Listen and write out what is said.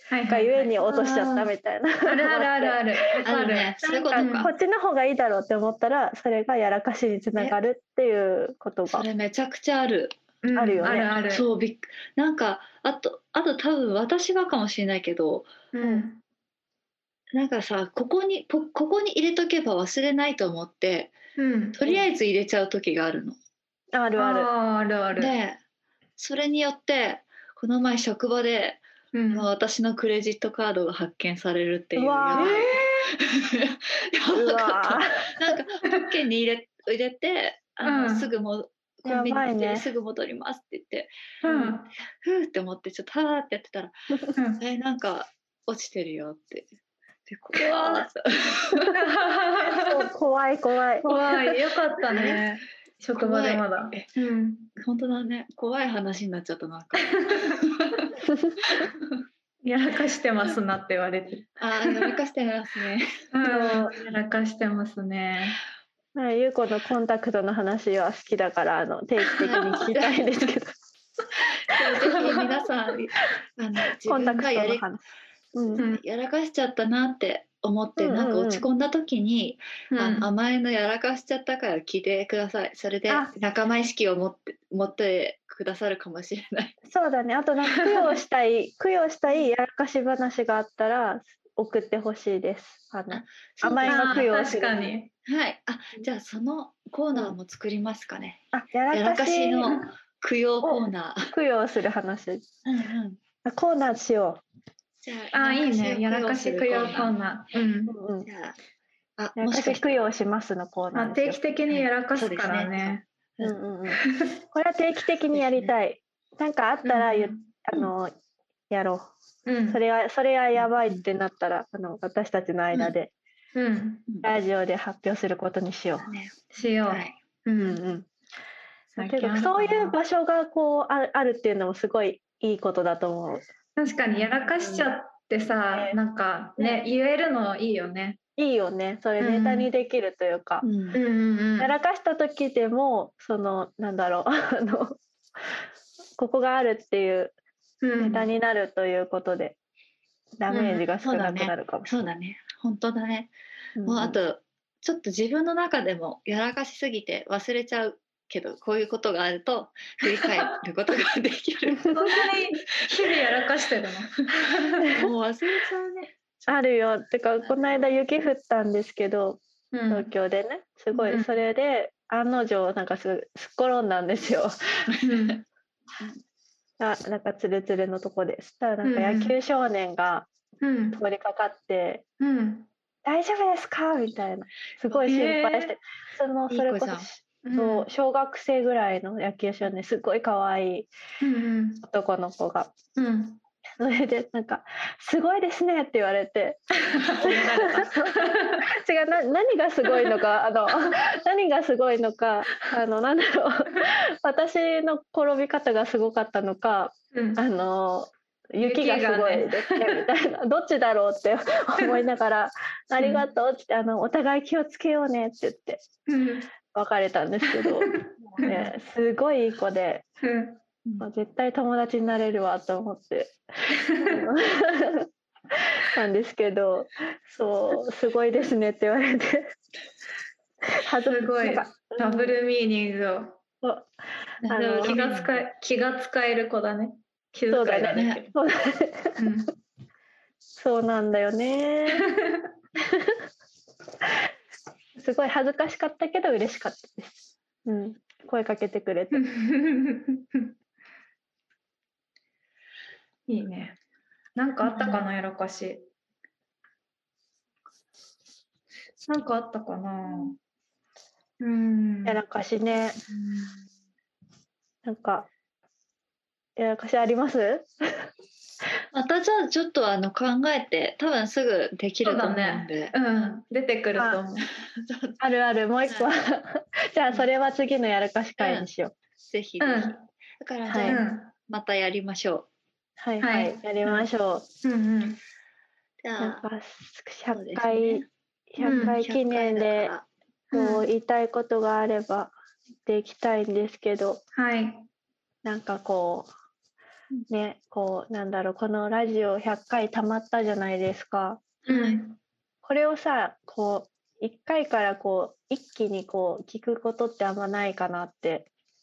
いがはいゆはえにい。落としちゃったみたいな。あるあるあるあある。わあかるる。ねそういうことなんこかっちの方がいいだろうって思ったらそれがやらかしにつながるっていうことそが。れめちゃくちゃあるうんあるよねあるある。そうびっくなんかあとあと多分私がかもしれないけどうん。なんかさここにこここに入れとけば忘れないと思ってうん。とりあええず入れちゃう時があるの。あるある。あるある。でそれによってこの前職場で、うん。まあ私のクレジットカードが発見されるっていううわー やばいうやばかわったなんかポッケに入れ入れてあの、うんすぐもコンビニやばい行ってねすぐ戻りますって言って、うん。ふーって思ってちょっとはーってやってたらうん 「えなんか落ちてるよ」って。でここはー怖い怖い。怖い。よかったね。職場でまだ。怖いうん。本当だね怖い話になっちゃったなんかやらかしてますなって言われて。あーやらかしてますね うん。やうらかしてますね。まあゆうこのコンタクトの話は好きだからあの定期的に聞きたいんですけど。でもぜひ皆さんあの自コンタ分クがトやのれ話。うんうん。やらかしちゃったなって思って、うんうんうんなんか落ち込んだ時に、うんあの甘えのやらかしちゃったから聞いてくださいそれであ仲間意識を持って持ってくださるかもしれないそうだね。あとなんか供養したい供養したいやらかし話があったら送ってほしいです。あの 甘えそうが供養す確るかに。かはいあじゃあそのコーナーも作りますかね、あややららかかししのの供養コーナー供養する話。うんうんあコーナーしよじゃあーいいね。やらかし供養コーーナー。うんう。。うんうんじゃああやらもかしかしして供養しますのコーまあ、ナーで定期すよ。的にやらかすからはいね。うんうんうん。これは定期的にやりたい。なんかあったらゆ、あのやろうう。ん、それはそれはやばいってなったらあの私たちの間でうんラジオで発表することにしよねしよう、はい、う。うんんうん。最け近あどるかなそういう場所がこうああるっていうのもすごいいいことだと思う。確かにやらかしちゃってさ、ねなんかね言えるのいいよねいいよね。それうんネタにできるというか。うんうんうんやらかした時でもそのなんだろう あのここがあるっていううんネタになるということで、ダメージが少なくなるかもしそうだね本当だね、れない。もうあとちょっと自分の中でもやらかしすぎて忘れちゃうけどこういうことがあると振り返ることができる本当に日々やらかしてるのもう忘れちゃうねあるよてかこの間雪降ったんですけどうん東京でねすごういんそれで案の定なんかすすっ転んだんですよ うんあなんかつるつるのとこでそしたらなんかうんうん野球少年がうん通りかかってうん「大丈夫ですか?」みたいなすごい心配して、えそのいいそれ子こじゃんそそう小学生ぐらいの野球少年すっごい可愛いうん男の子がうんうんそれでなんか「すごいですね」って言われて褒められた違うな何がすごいの かあの何がすごいのかあのなんだろう私の転び方がすごかったのかうんあの雪がすごい雪ですねみたいなどっちだろうって思いな がら「ありがとう」ってあの「お互い気をつけようね」って言ってうん別れたんです けど、ね、すごいいい子で。うんあ絶対友達になれるわと思ってなんですけどそうすごいですねって言われて恥ずすごいなんかダブルミーニングをそうああでのも気が使え気が使える子だね気遣いだねそううんそうなんだよねすごい恥ずかしかったけど嬉しかったです、うん、声かけてくれていいね。なんかあったかな、やらかし。なんかあったかな。うん。やらかしねなんかやらかしありますまたじゃあちょっとあの考えて多分すぐできると思うんで、うん、出てくると思う。あるあるもう一個は じゃあそれは次のやらかし会にしようぜひぜひ、うんだからじはゃいあうんまたやりましょう、はいはい、はいやりましょう。うんうん。じゃなんあかそう100ですね回、うん100回記念で100うんこう言いたいことがあれば言っていきたいんですけど、はい。なんかこうねこうなんだろうこのラジオ100回たまったじゃないですか。うん。これをさこう1回からこう一気にこう聞くことってあんまないかなって。